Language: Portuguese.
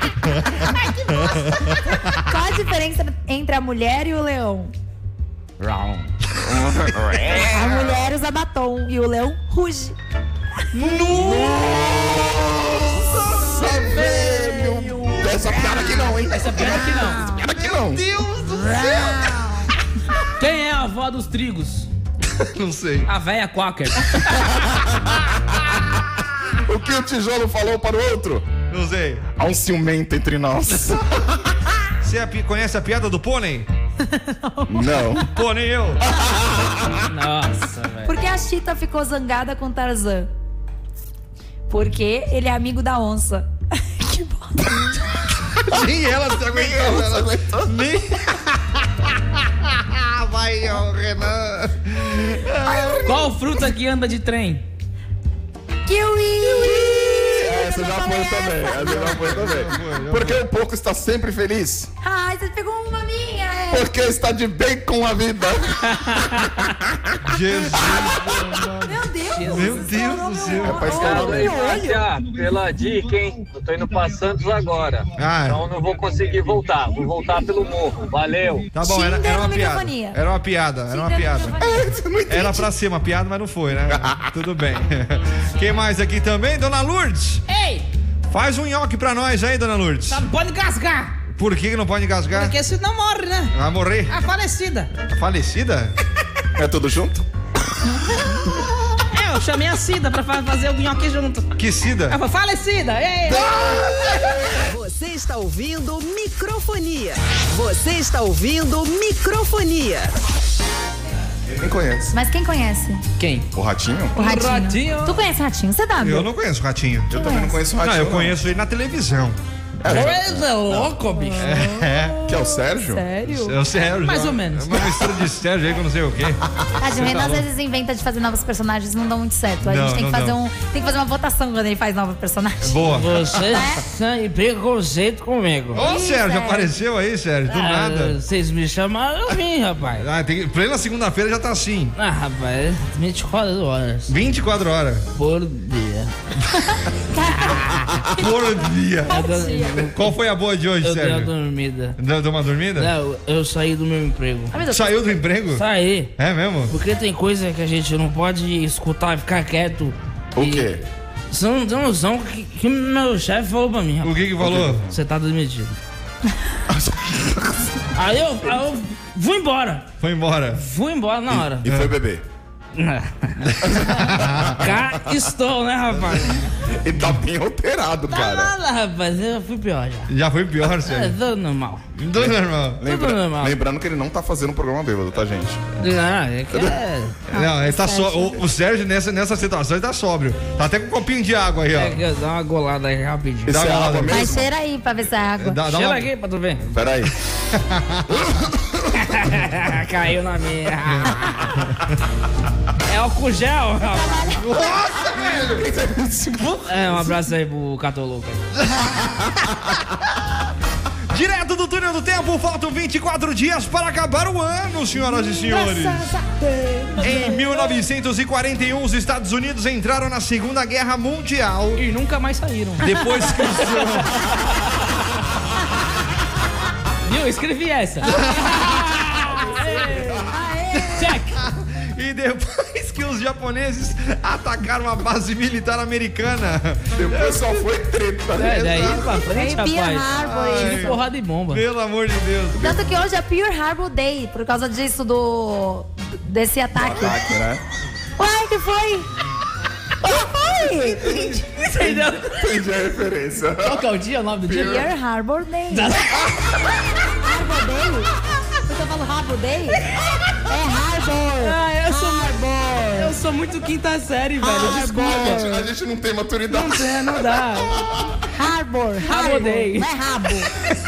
Qual a diferença entre a mulher e o leão? A mulher usa batom e o leão ruge. Nossa, velho! Essa piada aqui não, hein? essa piada aqui não. piada aqui não. Deus do Quem é a avó dos trigos? Não sei. A véia Quaker. céu! O que o tijolo falou para o outro? Não sei. Há um ciumento entre nós. Você é a pi- conhece a piada do pônei? Não. Pônei eu. Nossa, velho. Por que a Chita ficou zangada com Tarzan? Porque ele é amigo da onça. que bosta. Nem ela se aguentou. Ela Nem. Vai, ó, Renan. Qual fruta que anda de trem? Kiwi! É, Essa já foi também. Essa já foi também. Porque o pouco está sempre feliz. Ai, você pegou uma minha! é. Porque está de bem com a vida. Jesus. Meu Deus! Meu você Deus estourou do meu céu. É olho. Rapaz, cara, Olha velho. meu olho. pela dica, hein? Eu tô indo pra Santos agora. Então Ah, não vou conseguir voltar. Vou voltar pelo morro. Valeu. Tá bom, era, era uma Xingando piada. microfonia. Era uma piada, era É uma piada. É Era pra ser uma piada, mas não foi, né? Tudo bem. Quem mais aqui também? Dona Lourdes! Ei, Faz um nhoque pra nós aí, Dona Lourdes. tá- pode gasgar. Por que que não pode engasgar? Porque se não morre, né? Vai morrer. A falecida. Falecida? É tudo junto? É, eu chamei a Cida pra fa- fazer o nhoque junto. Que sida? Ela falou, falecida. Ei, Você está ouvindo microfonia. Você está ouvindo microfonia. Quem conhece? Mas quem conhece? Quem? O Ratinho? O Ratinho. Ratinho. Tu conhece Ratinho? Você dá, Eu meu? não conheço o Ratinho. Eu também não conheço o Não, Ratinho. Ah, eu conheço ele na televisão. Coisa louco, bicho. É. Que é o Sérgio? Sério? É o Sérgio. Oh. Mais né? ou menos. É uma mistura de Sérgio aí que eu não sei o quê. Tadinho, o Renan Ah, às louco. vezes inventa de fazer novos personagens, não dão muito certo. A Então, Não, gente tem não que, fazer dão. um, tem que fazer uma votação quando ele faz novo personagem. Boa. Vocês É. são em preconceito comigo. Ô, Ih, Sérgio, Sérgio. apareceu aí, Sérgio, do Ah, nada. Vocês me chamaram, eu vim, rapaz. Ah, tem, plena segunda-feira já tá assim. Ah, rapaz, 24 horas 24 horas por dia. por dia. Eu dou- Qual foi a boa de hoje, Eu dei uma Sérgio? dormida. Deu, deu uma dormida? Não, eu saí do meu emprego. Saiu do emprego? Saí. É mesmo? Porque tem coisa que a gente não pode escutar e ficar quieto. O E quê? São não tem noção que, que meu chefe falou pra mim, O rapaz. que que falou? Você tá demitido. aí, eu, aí eu fui embora. Foi embora. Fui embora na hora. E É. foi beber. Cá estou, né, rapaz? E tá bem alterado, Tá cara. nada, rapaz. Eu fui pior já. Já foi pior, É, Sérgio. tô normal. Do normal. Lembra- Tudo normal. Lembrando que ele não tá fazendo o programa bêbado, tá, gente? Não, é que é... Não, ele tá só. O, o Sérgio, nessa, nessa situação, ele tá sóbrio. Tá até com um copinho de água aí, É que ó. eu dou uma golada aí rapidinho. Isso Dá é uma olhada. água Mas mesmo? cheira aí pra ver se é água. Dá, dá Chega uma... aqui pra tu ver. Pera aí. Caiu na minha. é álcool gel. rapaz. Nossa, velho! É, um abraço aí pro Catoluca. Direto do túnel do tempo, faltam 24 dias para acabar o ano, senhoras e senhores. Em 1941, os Estados Unidos entraram na Segunda Guerra Mundial. E nunca mais saíram. Depois que os Viu? Eu Escrevi essa. Check. E depois que os japoneses atacaram a base militar americana. Depois só foi treta. É, daí pra Foi frente, Pearl rapaz. Harbor. isso. Tiro porrada e bomba. Pelo amor de Deus. Tanto que hoje é Pearl Harbor Day, por causa disso, do. desse ataque. Ataque, né? Uai, que foi? Que foi? Entendeu? Entendi a referência. Qual que é o dia, o nome do dia? Pearl Harbor Day. Harbor Day? Você fala Harbor Day? É Harbor. Ah, eu sou... Eu sou muito quinta série, velho. Ah, A Desculpa. gente- a gente não tem maturidade. Não dá, É, não dá. Harbor. Harbor Day. Não é rabo.